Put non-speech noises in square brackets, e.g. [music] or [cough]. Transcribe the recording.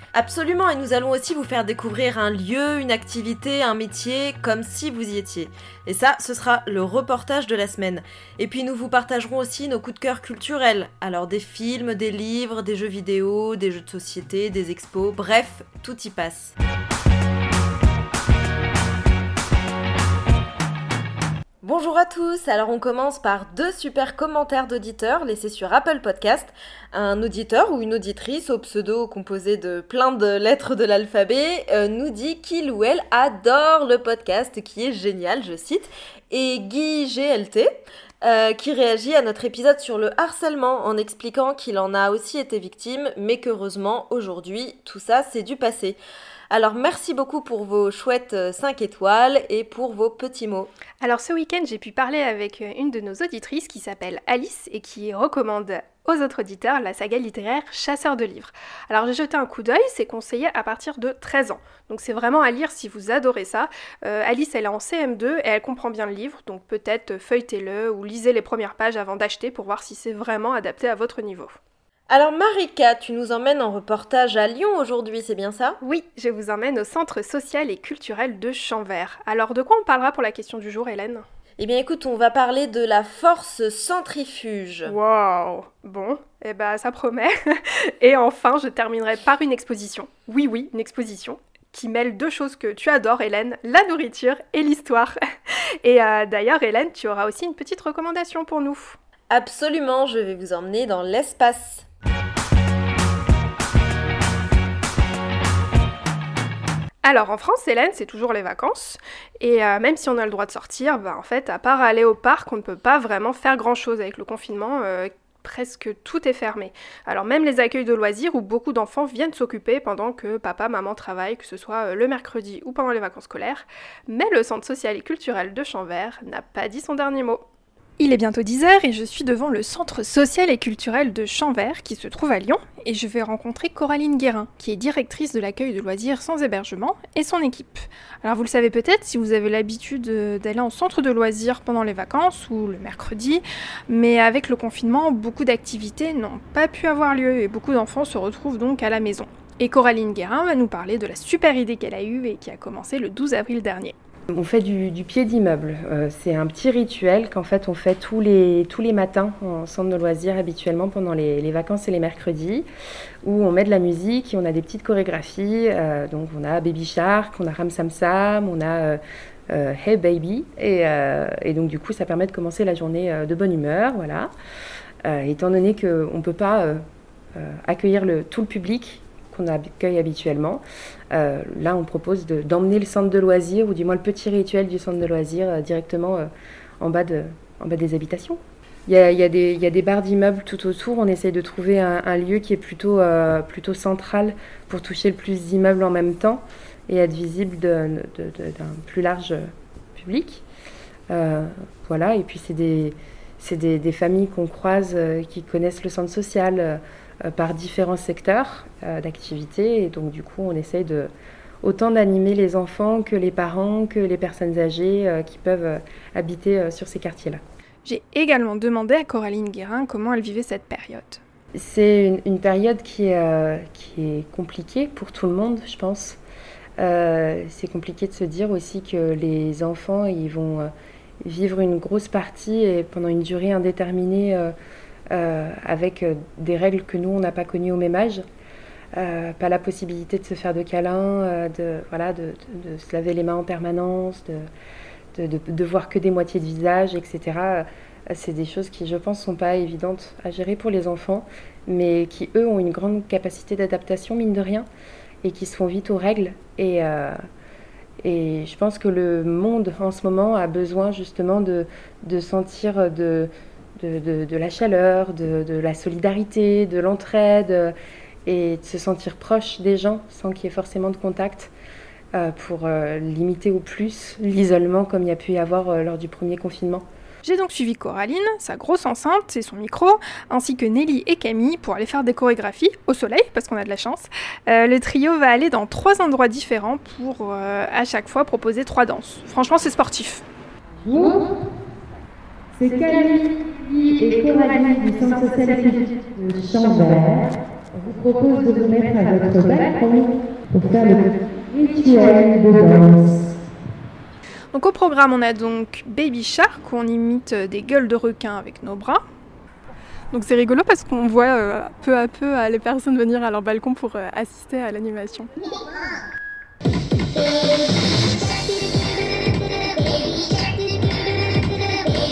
Absolument, et nous allons aussi vous faire découvrir un lieu, une activité, un métier, comme si vous y étiez. Et ça, ce sera le reportage de la semaine. Et puis nous vous partagerons aussi nos coups de cœur culturels. Alors des films, des livres, des jeux vidéo, des jeux de société, des expos, bref, tout y passe. Bonjour à tous, alors on commence par deux super commentaires d'auditeurs laissés sur Apple Podcast. Un auditeur ou une auditrice au pseudo composé de plein de lettres de l'alphabet euh, nous dit qu'il ou elle adore le podcast qui est génial, je cite, et Guy GLT euh, qui réagit à notre épisode sur le harcèlement en expliquant qu'il en a aussi été victime mais qu'heureusement aujourd'hui tout ça c'est du passé. Alors merci beaucoup pour vos chouettes 5 euh, étoiles et pour vos petits mots. Alors ce week-end, j'ai pu parler avec euh, une de nos auditrices qui s'appelle Alice et qui recommande aux autres auditeurs la saga littéraire Chasseur de livres. Alors j'ai jeté un coup d'œil, c'est conseillé à partir de 13 ans. Donc c'est vraiment à lire si vous adorez ça. Euh, Alice elle est en CM2 et elle comprend bien le livre, donc peut-être feuilletez-le ou lisez les premières pages avant d'acheter pour voir si c'est vraiment adapté à votre niveau. Alors Marika, tu nous emmènes en reportage à Lyon aujourd'hui, c'est bien ça? Oui, je vous emmène au Centre social et culturel de Champvert. Alors de quoi on parlera pour la question du jour, Hélène? Eh bien écoute, on va parler de la force centrifuge. Waouh Bon, eh ben ça promet. [laughs] et enfin, je terminerai par une exposition. Oui, oui, une exposition qui mêle deux choses que tu adores, Hélène, la nourriture et l'histoire. [laughs] Et euh, d'ailleurs, Hélène, tu auras aussi une petite recommandation pour nous. Absolument, je vais vous emmener dans l'espace. Alors en France, Hélène, c'est toujours les vacances. Et euh, même si on a le droit de sortir, bah, en fait, à part aller au parc, on ne peut pas vraiment faire grand-chose avec le confinement. Euh, presque tout est fermé. Alors même les accueils de loisirs où beaucoup d'enfants viennent s'occuper pendant que papa, maman travaillent, que ce soit euh, le mercredi ou pendant les vacances scolaires. Mais le centre social et culturel de Champvert n'a pas dit son dernier mot. Il est bientôt 10h et je suis devant le centre social et culturel de Champvert qui se trouve à Lyon et je vais rencontrer Coraline Guérin qui est directrice de l'accueil de loisirs sans hébergement et son équipe. Alors vous le savez peut-être si vous avez l'habitude d'aller en centre de loisirs pendant les vacances ou le mercredi, mais avec le confinement, beaucoup d'activités n'ont pas pu avoir lieu et beaucoup d'enfants se retrouvent donc à la maison. Et Coraline Guérin va nous parler de la super idée qu'elle a eue et qui a commencé le 12 avril dernier. On fait du, pied d'immeuble. Euh, c'est un petit rituel qu'en fait on fait tous les, matins en centre de loisirs habituellement pendant les, vacances et les mercredis où on met de la musique et on a des petites chorégraphies. Euh, donc on a Baby Shark, on a Ram Sam Sam, on a euh, Hey Baby et, donc du coup ça permet de commencer la journée de bonne humeur. Voilà. étant donné qu'on ne peut pas accueillir tout le public qu'on accueille habituellement. Euh, là, on propose d'emmener le centre de loisirs, ou du moins le petit rituel du centre de loisirs, euh, directement euh, en, bas des habitations. Il y, a, des, il barres d'immeubles tout autour. On essaye de trouver un, lieu qui est plutôt, central pour toucher le plus d'immeubles en même temps et être visible d'un plus large public. voilà, et puis c'est des, familles qu'on croise qui connaissent le centre social par différents secteurs euh, d'activité. Et donc, du coup, on essaye de autant d'animer les enfants que les parents, que les personnes âgées euh, qui peuvent habiter sur ces quartiers-là. J'ai également demandé à Coraline Guérin comment elle vivait cette période. C'est une, période qui est, qui est compliquée pour tout le monde, je pense. c'est compliqué de se dire aussi que les enfants, ils vont vivre une grosse partie et pendant une durée indéterminée euh, avec euh, des règles que nous, on n'a pas connues au même âge. Euh, pas la possibilité de se faire de câlins, de, voilà, de, se laver les mains en permanence, de, de, voir que des moitiés de visage, etc. C'est des choses qui, je pense, sont pas évidentes à gérer pour les enfants, mais qui, eux, ont une grande capacité d'adaptation, mine de rien, et qui se font vite aux règles. Et, et je pense que le monde, en ce moment, a besoin justement de, de de de, la chaleur, de, la solidarité, de l'entraide euh, et de se sentir proche des gens sans qu'il y ait forcément de contact euh, pour euh, limiter au plus l'isolement comme il y a pu y avoir lors du premier confinement. J'ai donc suivi Coraline, sa grosse enceinte et son micro, ainsi que Nelly et Camille pour aller faire des chorégraphies au soleil, parce qu'on a de la chance. Euh, le trio va aller dans trois endroits différents pour euh, à chaque fois proposer trois danses. Franchement, c'est sportif. C'est Camille et Coraline du Centre social de Chambert. On vous propose de vous mettre à votre balcon pour faire le rituel de danse. Donc au programme, on a donc Baby Shark où on imite euh, des gueules de requin avec nos bras. Donc c'est rigolo parce qu'on voit euh, peu à peu euh, les personnes venir à leur balcon pour assister à l'animation. [laughs]